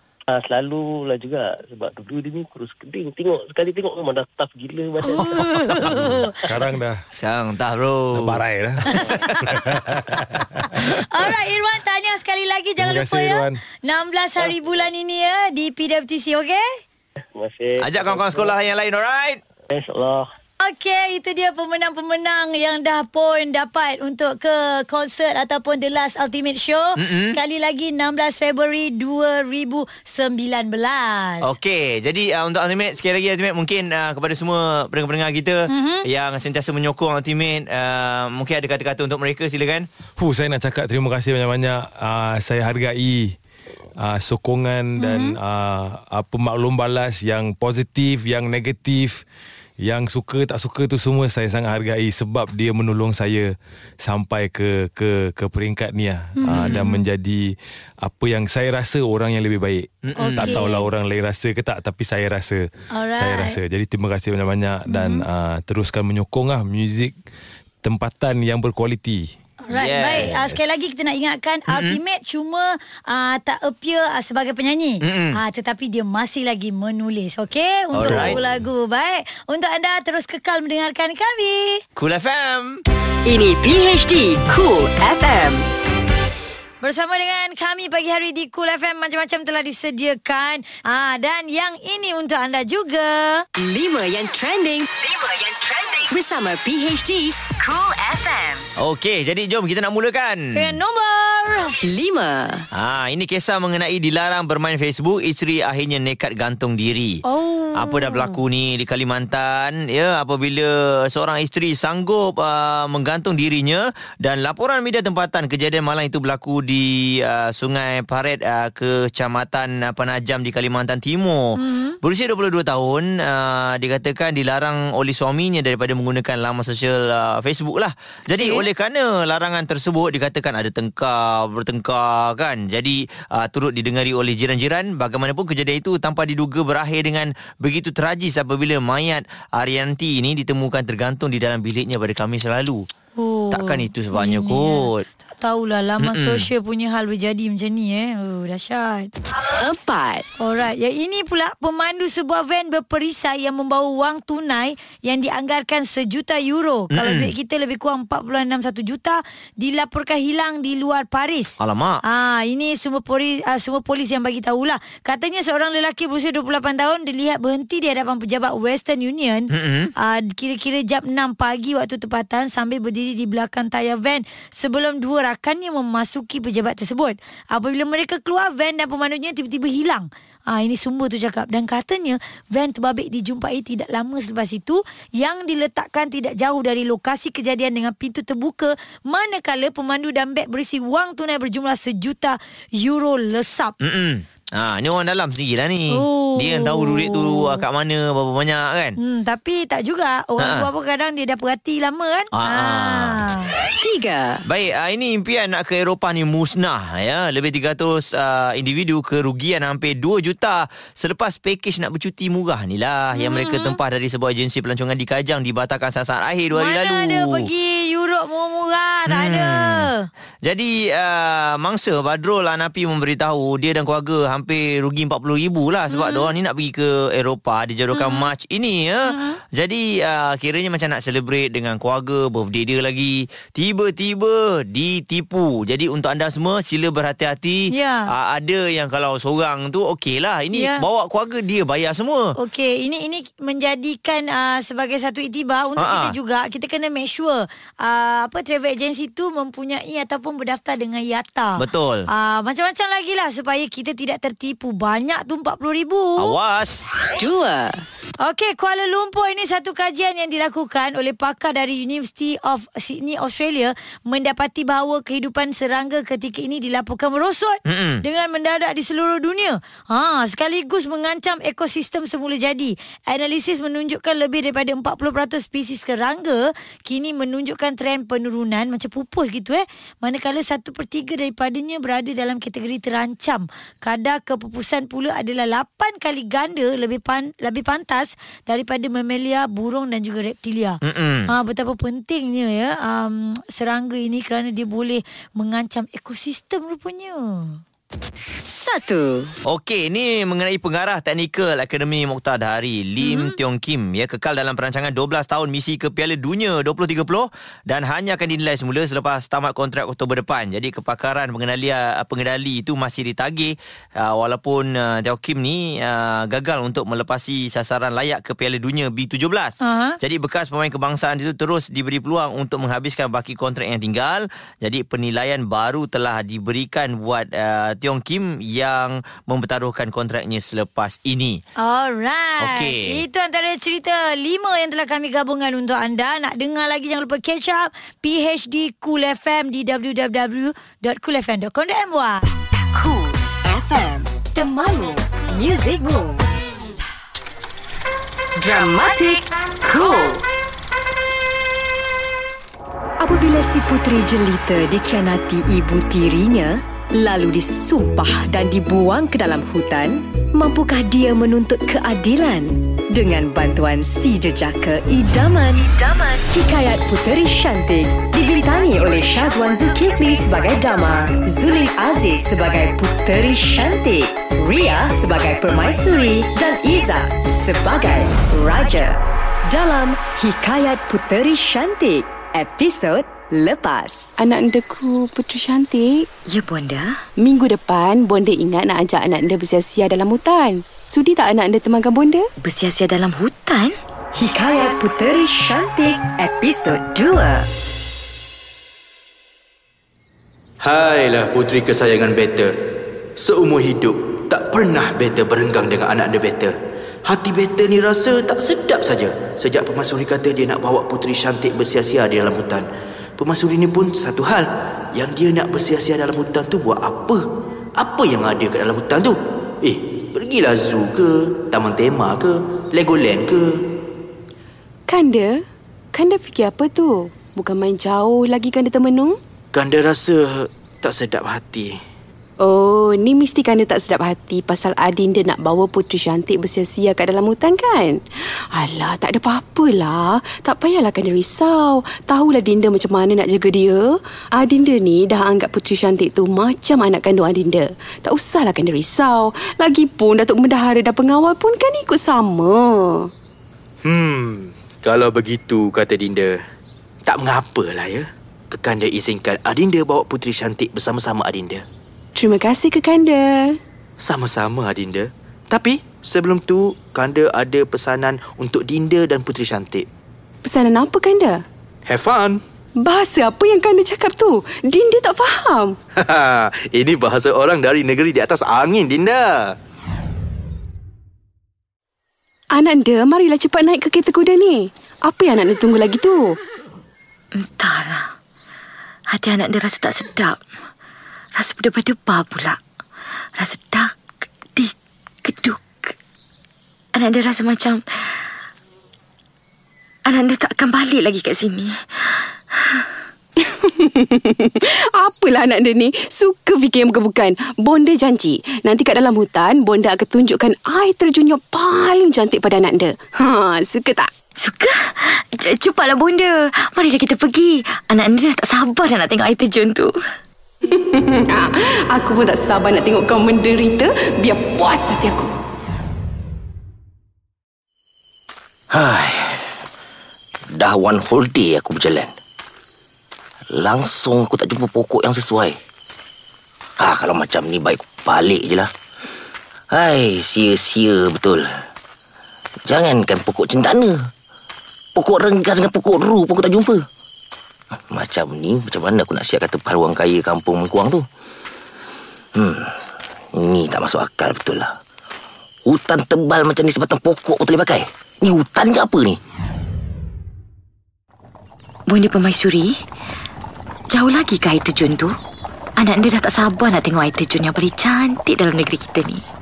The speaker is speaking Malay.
Ah, selalu lah juga sebab dulu dia ni kurus keding. Tengok sekali tengok memang dah tough gila macam. Sekarang dah Sekarang entah bro. Barai dah Alright Irwan Tahniah sekali lagi Jangan Terima lupa kasih, ya Irwan. Ah. 16 hari bulan ini ya Di PWTC okay Terima kasih. Ajak kawan-kawan sekolah yang lain, alright? InsyaAllah. Okey, itu dia pemenang-pemenang yang dah pun dapat untuk ke konsert ataupun The Last Ultimate Show. Mm-hmm. Sekali lagi 16 Februari 2019. Okey, jadi uh, untuk Ultimate sekali lagi Ultimate mungkin uh, kepada semua pendengar-pendengar kita Mhm. mm-hmm. yang sentiasa menyokong Ultimate, uh, mungkin ada kata-kata untuk mereka silakan. Fuh, saya nak cakap terima kasih banyak-banyak. Uh, saya hargai uh, sokongan dan Mhm. uh, apa maklum balas yang positif, yang negatif, yang suka tak suka tu semua saya sangat hargai sebab dia menolong saya sampai ke ke ke peringkat ni lah. Uh, Mhm. dan menjadi apa yang saya rasa orang yang lebih baik. Okay. Tak Mhm. Okey. tahulah orang lain rasa ke tak tapi saya rasa. Alright. Mhm. Saya rasa. Jadi terima kasih banyak-banyak dan uh, teruskan menyokong lah muzik tempatan yang berkualiti. Right, yes. Yes. baik. Uh, sekali lagi kita nak ingatkan mm-hmm. Ultimate cuma uh, tak appear uh, sebagai penyanyi. Mm-hmm. Uh, tetapi dia masih lagi menulis, okey? Untuk Alright. lagu-lagu. Baik. Untuk anda terus kekal mendengarkan kami. Cool FM. Ini PHD Cool FM. Bersama dengan kami pagi hari di Cool FM macam-macam telah disediakan. Ah dan yang ini untuk anda juga. 5 yang trending. 5 yang trending. Bersama PHD Cool FM. Okey, jadi jom kita nak mulakan. Dengan nombor 5. Ha, ini kisah mengenai dilarang bermain Facebook, isteri akhirnya nekat gantung diri. Oh. Apa dah berlaku ni di Kalimantan? Ya, apabila seorang isteri sanggup uh, menggantung dirinya dan laporan media tempatan kejadian malang itu berlaku di uh, Sungai Paret uh, kecamatan uh, Penajam di Kalimantan Timur. Mm-hmm. Berusia 22 tahun, uh, dikatakan dilarang oleh suaminya daripada menggunakan laman sosial uh, Facebook lah. Jadi okay. oleh kerana larangan tersebut dikatakan ada tengkar, bertengkar kan. Jadi uh, turut didengari oleh jiran-jiran bagaimanapun kejadian itu tanpa diduga berakhir dengan begitu tragis apabila mayat Arianti ini ditemukan tergantung di dalam biliknya pada Khamis lalu. Oh, Takkan itu sebabnya ini kot. dia. Tak tahulah laman Mm-mm. sosial punya hal berjadi macam ni eh. Oh, dahsyat. 4. Alright, yang ini pula pemandu sebuah van berperisai yang membawa wang tunai yang dianggarkan sejuta euro. Mm-mm. Kalau duit kita lebih kurang 4.61 juta dilaporkan hilang di luar Paris. Alamak. Ah, ini semua polis ah, semua polis yang bagi tahulah. Katanya seorang lelaki berusia 28 tahun dilihat berhenti di hadapan pejabat Western Union mm-hmm. ah, kira-kira jam 6 pagi waktu tempatan sambil berdiri di belakang tayar van sebelum dua rakannya memasuki pejabat tersebut. Apabila mereka keluar van dan pemandunya tiba-tiba hilang. Ah ini sumber tu cakap dan katanya van terbabit dijumpai tidak lama selepas itu yang diletakkan tidak jauh dari lokasi kejadian dengan pintu terbuka manakala pemandu dan beg berisi wang tunai berjumlah sejuta euro lesap. Mm-mm. Ha, ni orang dalam sendiri lah ni. Oh. Dia yang tahu duit tu uh, kat mana, berapa banyak kan. Hmm tapi tak juga Ha. orang luar pun kadang dia dah perhati lama kan. Ha. Ah. 3. Baik, uh, ini impian nak ke Eropah ni musnah ya. Lebih 300 uh, individu kerugian hampir 2 juta selepas pakej nak bercuti murah ni lah hmm. yang mereka tempah dari sebuah agensi pelancongan di Kajang dibatalkan sasaran akhir 2 hari Mana lalu. Hmm. ada pergi Europe murah-murah tak ada. Jadi uh, mangsa Badrul Hanapi memberitahu dia dan keluarga hampir rugi RM40,000 lah sebab hmm. diorang ni nak pergi ke Eropah dijadualkan hmm. March ini ya. Hmm. Jadi uh, kiranya macam nak celebrate dengan keluarga birthday dia lagi tiba-tiba ditipu. Jadi untuk anda semua sila berhati-hati. Ya. Uh, ada yang kalau seorang tu okey lah ini Ya. bawa keluarga dia bayar semua. Okey, ini ini menjadikan uh, sebagai satu iktibar untuk Ha-ha. kita juga kita kena make sure uh, apa travel agency tu mempunyai ataupun berdaftar dengan IATA. Betul. Uh, macam-macam lagi lah supaya kita tidak tertipu. Banyak tu 40 ribu. Awas. 2. Okey, Kuala Lumpur ini satu kajian yang dilakukan oleh pakar dari University of Sydney, Australia mendapati bahawa kehidupan serangga ketika ini dilaporkan merosot mm dengan mendadak di seluruh dunia. Ha, sekaligus mengancam ekosistem semula jadi. Analisis menunjukkan lebih daripada 40% spesies serangga kini menunjukkan tren penurunan macam pupus gitu eh. Manakala 1 per 3 daripadanya berada dalam kategori terancam. Kadar kepupusan pula adalah 8 kali ganda lebih pan, lebih pantas daripada mamalia, burung dan juga reptilia. Mm-mm. Ha, betapa pentingnya ya um, serangga ini kerana dia boleh mengancam ekosistem rupanya. Satu. Okey, ni mengenai pengarah teknikal Akademi Mokhtar Dahari Lim mm-hmm. Tiong Kim ya kekal dalam perancangan 12 tahun misi ke Piala Dunia 2030 dan hanya akan dinilai semula selepas tamat kontrak Oktober depan. Jadi kepakaran pengendali pengendali itu masih ditagih uh, walaupun uh, Tiong Kim ni uh, gagal untuk melepasi sasaran layak ke Piala Dunia B17. Aha. Jadi bekas pemain kebangsaan itu terus diberi peluang untuk menghabiskan baki kontrak yang tinggal. Jadi penilaian baru telah diberikan buat uh, Tiong Kim yang mempertaruhkan kontraknya selepas ini. Alright. Okey. Itu antara cerita lima yang telah kami gabungkan untuk anda. Nak dengar lagi jangan lupa catch up PHD Cool FM di www.coolfm.com.my. Cool FM. Temanmu. Music Moves. Dramatic Cool. Apabila si puteri jelita dikhianati ibu tirinya, lalu disumpah dan dibuang ke dalam hutan, mampukah dia menuntut keadilan? Dengan bantuan si jejaka idaman. Idaman. Hikayat Puteri Syantik dibintangi oleh Syazwan Zulkifli sebagai Damar, Zulin Aziz sebagai Puteri Syantik, Ria sebagai Permaisuri dan Iza sebagai Raja. Dalam Hikayat Puteri Syantik, episod lepas. Anak ndeku Putri Cantik Ya, Bonda. Minggu depan Bonda ingat nak ajak anak anda bersia-sia dalam hutan Sudi tak anak anda temankan Bonda? Bersia-sia dalam hutan? Hikayat Puteri Syantik, episod 2. Hailah puteri kesayangan Beta. Seumur hidup, tak pernah Beta berenggang dengan anak dia Beta. Hati Beta ni rasa tak sedap saja. Sejak pemasuri kata dia nak bawa puteri cantik bersia-sia di dalam hutan. Pemasuri ni pun satu hal. Yang dia nak bersia-sia dalam hutan tu buat apa? Apa yang ada kat dalam hutan tu? Eh, pergilah zoo ke, taman tema ke, Legoland ke. Kanda? Kanda Kan fikir apa tu? Bukan main jauh lagi Kanda termenung? Kanda Kan rasa tak sedap hati. Oh, ni mesti Kanda tak sedap hati pasal Adinda nak bawa Putri Cantik bersia-sia kat dalam hutan kan? Alah, tak ada apa-apa lah. Tak payahlah Kanda risau. Tahulah Dinda macam mana nak jaga dia. Adinda ni dah anggap Putri Cantik tu macam anak kandung Adinda. Tak usahlah Kanda risau. Lagipun Datuk Mendahara dan pengawal pun kan ikut sama. Hmm, kalau begitu kata Dinda, tak mengapalah ya. Kekanda izinkan Adinda bawa puteri cantik bersama-sama Adinda. Terima kasih ke Kanda. Sama-sama Adinda. Tapi sebelum tu, Kanda ada pesanan untuk Dinda dan puteri cantik. Pesanan apa Kanda? Have fun! Bahasa apa yang Kanda cakap tu? Dinda tak faham. Haha, Ini bahasa orang dari negeri di atas angin, Dinda. Ananda, marilah cepat naik ke kereta kuda ni. Apa yang Ananda tunggu lagi tu? Entahlah. Hati Ya, anak dia rasa tak sedap. Rasa berdebar-debar pula. Rasa dak, dik, geduk. Anak dia rasa macam... Anak dia tak akan balik lagi kat sini. Apalah anak dia ni Suka fikir yang bukan-bukan Bonda janji Nanti kat dalam hutan Bonda akan tunjukkan Air terjun yang paling cantik pada anak dia ha, Suka tak? Suka? C- Cepatlah bonda. Marilah kita pergi. Anak dia dah tak sabar dah nak tengok air terjun tu. Ha, aku pun tak sabar nak tengok kau menderita Biar puas hati aku Hai. Dah one whole day aku berjalan. Langsung aku tak jumpa pokok yang sesuai. Ah, kalau macam ni baik aku balik je lah. Hai, sia-sia betul. Jangankan pokok cendana. Pokok renggas dengan pokok ru pun aku tak jumpa. Ah, Macam ni, macam mana aku nak siap kata paluang kaya kampung mengkuang tu? Hmm, ni tak masuk akal betul lah. Hutan tebal macam ni sebatang pokok pun tak boleh pakai. Ni hutan ke apa ni? Bonda Permaisuri, jauh lagi ke air terjun tu? Anak dia dah tak sabar nak tengok air terjun yang paling cantik dalam negeri kita ni.